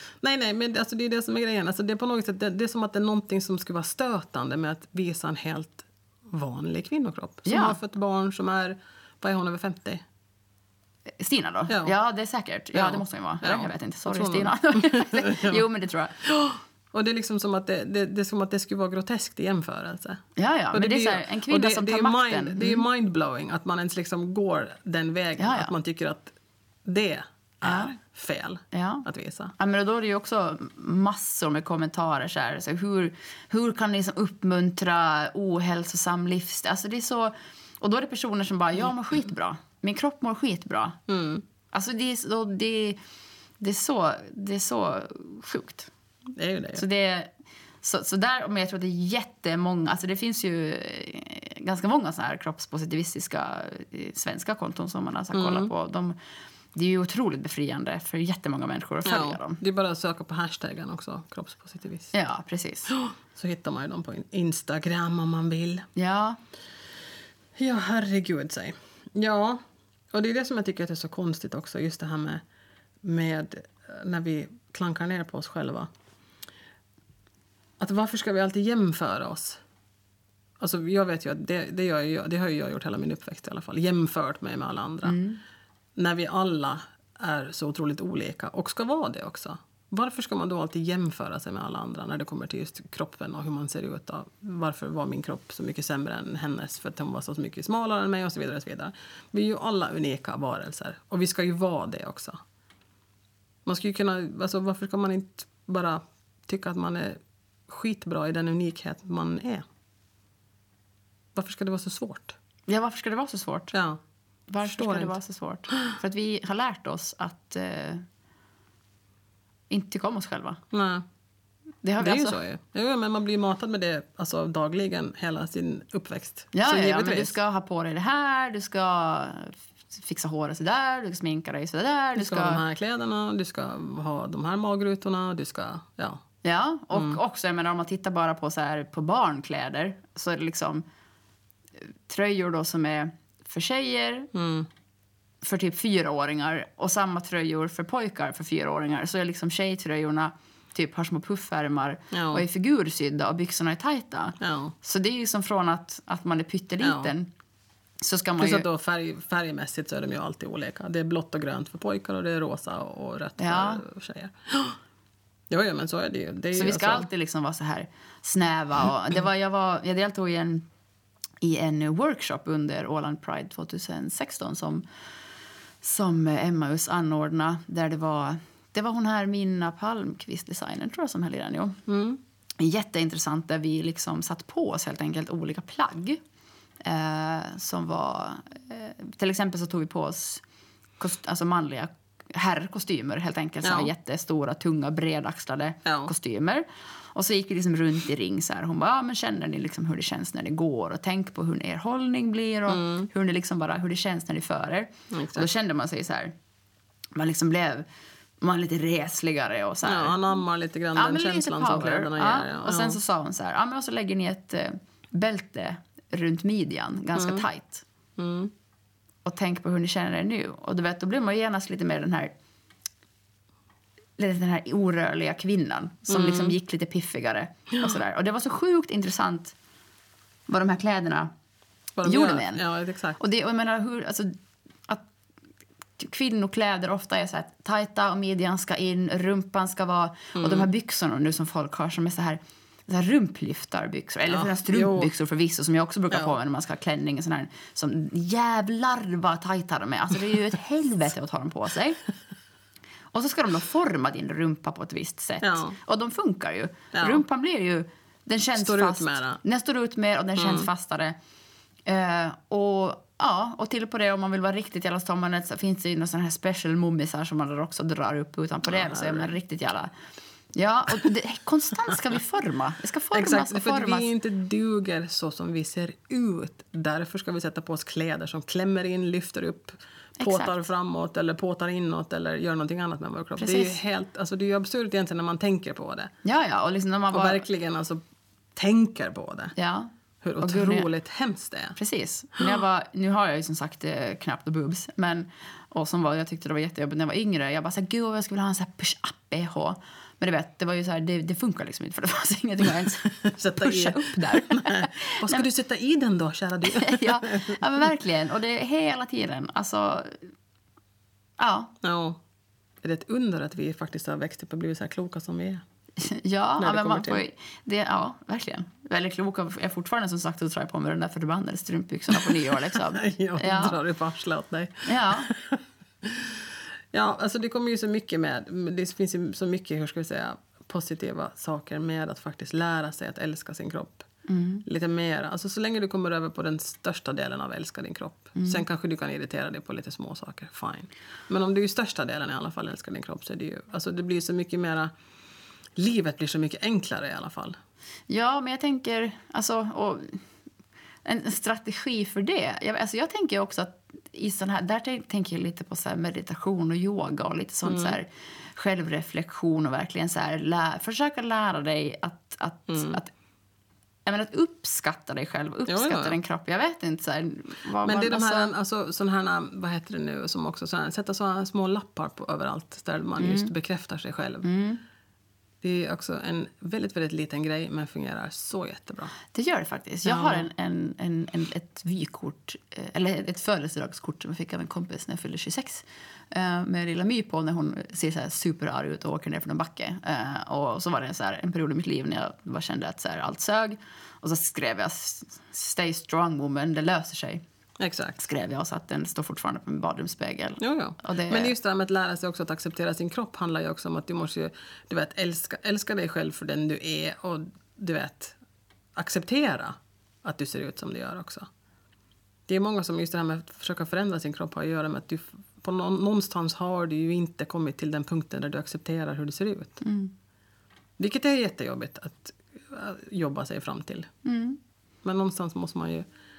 Nej, nej, men det- alltså, det är det som är grejen. Alltså, det, är på något sätt, det, det är som att det är någonting som skulle vara stötande med att visa en helt vanlig kvinnokropp. Som Ja. har fått barn som är, vad är hon, över 50? Stina då? Ja. Ja. det är säkert. Ja, Ja. det måste hon ju vara. Ja. Jag vet inte. Sorry Stina. jo, men det tror jag. Och det är liksom som att det, det, det är som att det skulle vara groteskt i jämförelse. Ja, ja. Och Men det är ju- här, en kvinna det, som tar makten. Mind, det är Mm. mindblowing att man ens liksom går den vägen. Att man tycker att det är Ja. fel Ja. att visa. Ja, men då är det ju också massor med kommentarer. Så här, så hur, hur kan ni liksom uppmuntra ohälsosam livsstil? Alltså det är så, och då är det personer som bara, jag mår skitbra. Min kropp mår skitbra. Mm. Alltså det är, det, det, är så, det är så sjukt. Det är ju det. Så det så, så där, men jag tror att det är jättemånga, alltså det finns ju eh, ganska många så här kroppspositivistiska eh, svenska konton som man har så här kollat på. De, det är ju otroligt befriande för jättemånga människor att följa ja, dem. det är bara att söka på hashtaggen också, kroppspositivism. Ja, precis. Så hittar man ju dem på Instagram om man vill. Ja, Ja, herregud säg. Ja, och det är det som jag tycker att är så konstigt också, just det här med, med eh, när vi klankar ner på oss själva. Att varför ska vi alltid jämföra oss? Alltså jag vet ju att det, det, gör jag, det har ju jag gjort hela min uppväxt i alla fall, jämfört mig med alla andra. När vi alla är så otroligt olika och ska vara det också. Varför ska man då alltid jämföra sig med alla andra när det kommer till just kroppen och hur man ser ut? Då? Varför var min kropp så mycket sämre än hennes för att hon var så mycket smalare än mig och så vidare. Och så vidare. Vi är ju alla unika varelser och vi ska ju vara det också. Man ska ju kunna, alltså varför ska man inte bara tycka att man är skitbra i den unikhet man är? Varför ska det vara så svårt? Ja, varför ska det vara så svårt? Ja. Varför Förstår ska det inte. vara så svårt? För att vi har lärt oss att eh, inte tycka om oss själva. Nej. Det, har Det vi är ju alltså, så ju. Jo, men man blir matad med det alltså, dagligen hela sin uppväxt. Ja, så ja, ja, men du ska ha på dig det här, du ska fixa håret så där, du ska sminka dig så där, Du ska ha de här kläderna, du ska ha de här magrutorna, du ska... Ja. Ja, och Mm. också jag menar, om man tittar bara på, så här, på barnkläder så är det liksom eh, tröjor då som är för tjejer Mm. för typ fyraåringar och samma tröjor för pojkar för fyraåringar. Så är liksom tjejtröjorna typ har små puffärmar Ja. och är figursydda och byxorna är tajta. ja. Så det är ju som från att, att man är pytteliten så ska man Plus ju... att då färg, färgmässigt så är de ju alltid olika. Det är blått och grönt för pojkar och det är rosa och rött Ja. för tjejer. Jo, ja, men så är det ju. Det är Så ju vi ska alltså- alltid liksom vara så här snäva. Och det var, jag, var, jag deltog i en, i en workshop under Åland Pride 2016 som, som Emmaus anordnade. Där det var, det var hon här, Minna Palmqvist, designern, tror jag, som höll i den. Jo. Mm. Jätteintressant, där vi liksom satt på oss helt enkelt olika plagg. Eh, som var, eh, till exempel så tog vi på oss kost, alltså manliga herrkostymer helt enkelt. Så Ja. här jättestora, tunga, bredaxlade Ja. kostymer. Och så gick vi liksom runt i ring så här. Hon bara, ja, men känner ni liksom hur det känns när det går? Och tänk på hur er hållning blir och hur, ni liksom bara, hur det känns när ni för er. Mm. Exakt. Och då kände man sig så här, man liksom blev man lite resligare och så här. Ja, anammar lite grann Ja, den känslan som kläderna ger. Ja. Och sen så sa hon så här, ja men och så lägger ni ett eh, bälte runt midjan, ganska tajt. Mm. Och tänk på hur ni känner er nu. Och du vet, då blir man genast lite mer den här den här orörliga kvinnan som Mm. liksom gick lite piffigare. Och, så där. och det var så sjukt intressant vad de här kläderna Vad de gjorde gör. med en. Ja, exakt. Och, det, och jag menar hur, alltså, att kvinnokläder ofta är så här tajta och midjan ska in, rumpan ska vara... Och Mm. de här byxorna nu som folk har som är så här, så här rumplyftarbyxor. Eller Ja, strumpbyxor förvisso som jag också brukar Ja. på mig när man ska ha klänning. och Sån här, som jävlar vad tajta de är. Alltså det är ju ett helvete att ha dem på sig. Och så ska de då forma din rumpa på ett visst sätt. Ja. Och de funkar ju. Ja. Rumpan blir ju... Den känns Står ut fast. mera. Mm. Den står ut mer och den känns fastare. Eh, och, ja, och till på det, om man vill vara riktigt jävla så tar man ett, så finns det ju några sådana här special mummisar som man också drar upp utanpå det. Så är man riktigt jävla... Ja, och det, konstant ska vi forma. Det ska formas Exakt, och för formas. vi inte duger så som vi ser ut. Därför ska vi sätta på oss kläder som klämmer in, lyfter upp, påtar Exakt. framåt eller påtar inåt eller gör någonting annat med vår kropp. Det är ju Precis. helt, alltså det är absurt egentligen när man tänker på det. Ja, ja, och liksom när man Och bara... verkligen alltså tänker på det. Ja. Hur Och när jag- otroligt hemskt det är. Precis. När jag var, nu har jag ju som sagt eh, knappt boobs. Men, och som var, jag tyckte det var jättejobbigt när jag var yngre. Jag bara så här, gud jag skulle vilja ha en sån här push-up-bh. Men du vet, det var ju så här, det, det funkar liksom inte för det fanns ingenting att ens Sätta pusha i. upp där. Vad ska du sätta i den då, kära du? ja, ja, men verkligen. Och det hela tiden. Alltså, ja. ja. Är det ett under att vi faktiskt har växt upp och blivit så här kloka som vi är? Ja, ja, men man får, det, ja, verkligen. Väldigt klok. Jag är fortfarande som sagt och drar på mig de där förbannade strumpbyxorna på nyår. Liksom. Jag ja. drar upp arslet åt dig. ja. Ja, alltså det kommer ju så mycket med. Det finns ju så mycket, hur ska vi säga, positiva saker med att faktiskt lära sig att älska sin kropp. Lite mer. Alltså så länge du kommer över på den största delen av älska din kropp. Sen kanske du kan irritera dig på lite små saker. Fine. Men om du i största delen i alla fall älskar din kropp så är det ju, alltså det blir så mycket mera, livet blir så mycket enklare i alla fall. Ja, men jag tänker... Alltså, en strategi för det. Jag, alltså, jag tänker också att i sån här, där tänk- tänker jag lite på så meditation och yoga och lite sånt så här, självreflektion och verkligen så här, lä, försöka lära dig att, att, att jag menar, att uppskatta dig själv, uppskatta ja, ja. din kropp. Jag vet inte. Så här, vad Men det är de här, alltså, alltså, här, vad heter det nu, som också så här, sätta sådana små lappar på överallt där man just bekräftar sig själv. Det är också en väldigt, väldigt liten grej men fungerar så jättebra. Det gör det faktiskt. Jag Ja. har en, en, en, en, ett vykort, eh, eller ett födelsedagskort som jag fick av en kompis när jag fyllde 26. eh, Med lilla My på när hon ser så här superarg ut och åker ner för en backe. Eh, Och så var det en, så här, en period i mitt liv när jag bara kände att så här, allt sög. Och så skrev jag Stay strong woman, det löser sig. Exakt. Skrev jag så att den står fortfarande på min badrumsspegel. Jo, jo. Det- Men just det här med att lära sig också att acceptera sin kropp handlar ju också om att du måste ju, du vet, älska, älska dig själv för den du är och du vet, acceptera att du ser ut som du gör också. Det är många som just det här med att försöka förändra sin kropp har att göra med att du på nå- någonstans har du ju inte kommit till den punkten där du accepterar hur du ser ut. Vilket är jättejobbigt att jobba sig fram till. Men någonstans måste man ju...